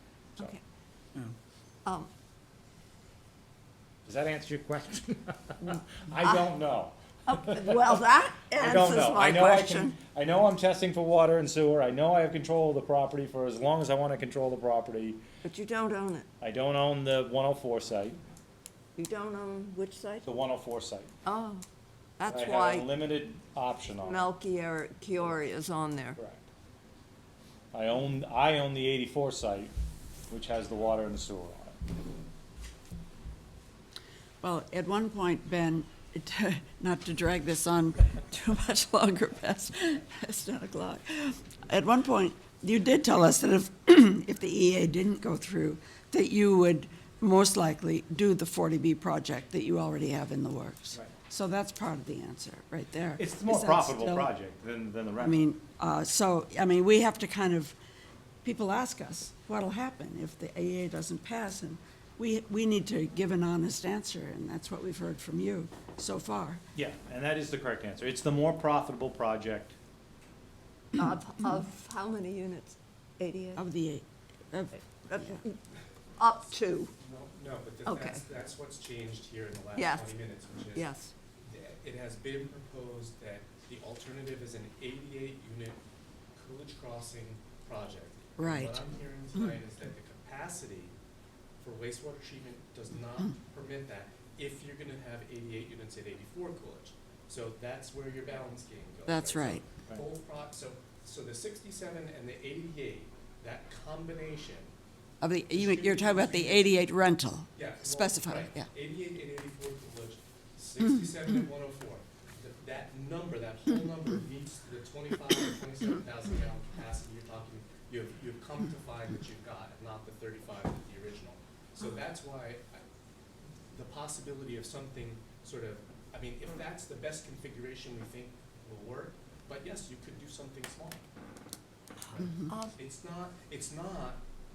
So, Okay. Um, does that answer your question? I don't know. oh, Well, that I don't answers know. I my know I question. can, I know I'm testing for water and sewer. I know I have control of the property for as long as I want to control the property. But you don't own it. I don't own the 104 site, You don't own which site? the 104 site. Oh, that's I have a why limited option on it. Melchior Chiori is on there. Correct. I own, I own the 84 site, which has the water and the sewer on it. Well, at one point, Ben, it- not to drag this on too much longer past, past nine o'clock, at one point, you did tell us that if, if the EA didn't go through, that you would most likely do the 40B project that you already have in the works. Right. So that's part of the answer, right there. It's the more Is that profitable still- project than, than the I rest. mean, uh, so, I mean, we have to kind of, people ask us, what'll happen if the AA doesn't pass? And we, we need to give an honest answer, and that's what we've heard from you so far. Yeah, and that is the correct answer. It's the more profitable project. Of, of how many units? Eighty-eight? Of the, of, yeah. Up to, No, no, but the- Okay. that's, that's what's changed here in the Yes. last twenty minutes, which is yes. th- it has been proposed that the alternative is an eighty-eight unit Coolidge Crossing project. And Right. What I'm hearing tonight is that the capacity for wastewater treatment does not Mm-hmm. permit that if you're gonna have eighty-eight units at eighty-four Coolidge. So that's where your balance game goes. That's right. So Both pro, so, so the sixty-seven and the eighty-eight, that combination of the, you- you're talking about the 88 rental. Yeah. well, Specify, right. yeah. Mm-hmm. Eighty-eight and eighty-four Coolidge, sixty-seven and one oh four. That number, that whole Mm-hmm. number meets the twenty-five or twenty-seven thousand gallon capacity you're talking, you've, you've come to find that you've got, and not the thirty-five of the original. So Mm-hmm. that's why I, the possibility of something sort of, I mean, if that's the best configuration we think will work, but yes, you could do something small. Right? Mm-hmm. Of- It's not, it's not